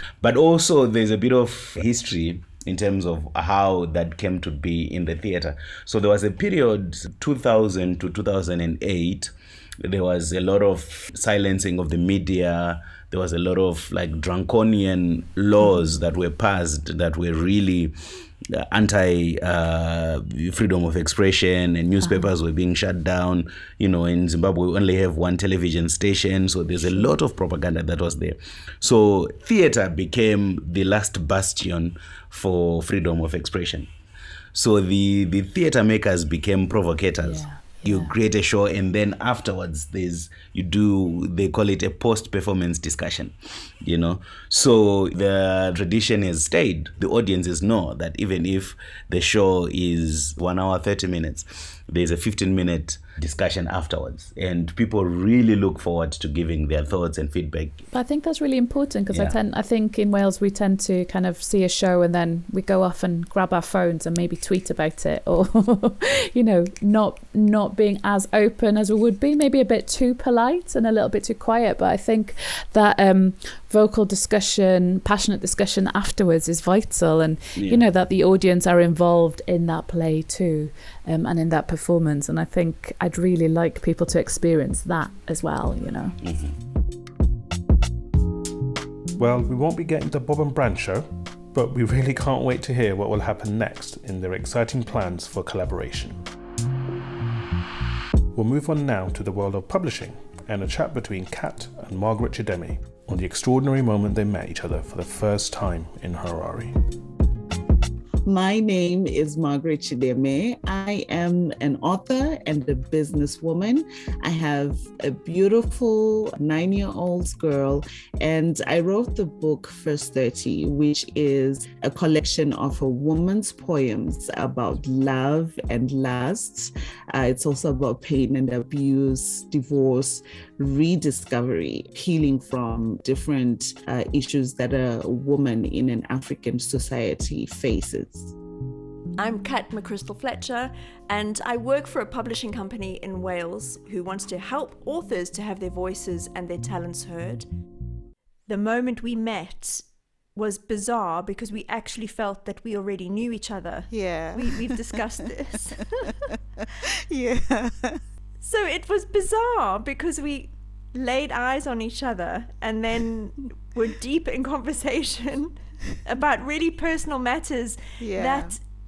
But also there's a bit of history in terms of how that came to be in the theater. So there was a period 2000 to 2008 there was a lot of silencing of the media there was a lot of like draconian laws that were passed that were really uh, anti uh, freedom of expression and newspapers uh-huh. were being shut down. You know in zimbabwe we only have one television station so there's a lot of propaganda that was there. So theater became the last bastion for freedom of expression. So the the theater makers became provocators. Yeah you create a show and then afterwards there's you do they call it a post performance discussion you know? So the tradition has stayed. The audiences know that even if the show is 1 hour 30 minutes there's a 15 minute discussion afterwards. And people really look forward to giving their thoughts and feedback. But i think that's really important because yeah. i tend i think in wales we tend to kind of see a show and then we go off and grab our phones and maybe tweet about it or you know not not being as open as we would be. Maybe a bit too polite and a little bit too quiet but i think that um, vocal discussion passionate discussion afterwards is vital and yeah. you know that the audience are involved in that play too um, and in that performance and i think I'd really like people to experience that as well, you know. Mm-hmm. Well, we won't be getting the Bob and Bran show, but we really can't wait to hear what will happen next in their exciting plans for collaboration. We'll move on now to the world of publishing and a chat between Cat and Margaret Chideme on the extraordinary moment they met each other for the first time in Harare. My name is Margaret Chideme. I am an author and a businesswoman. I have a beautiful nine year old girl, and I wrote the book First 30, which is a collection of a woman's poems about love and lust. Uh, it's also about pain and abuse, divorce, rediscovery, healing from different uh, issues that a woman in an African society faces. I'm Kat McChrystal Fletcher, and I work for a publishing company in Wales who wants to help authors to have their voices and their talents heard. The moment we met was bizarre because we actually felt that we already knew each other. Yeah. We, we've discussed this. yeah. so it was bizarre because we laid eyes on each other and then were deep in conversation about really personal matters Yeah. that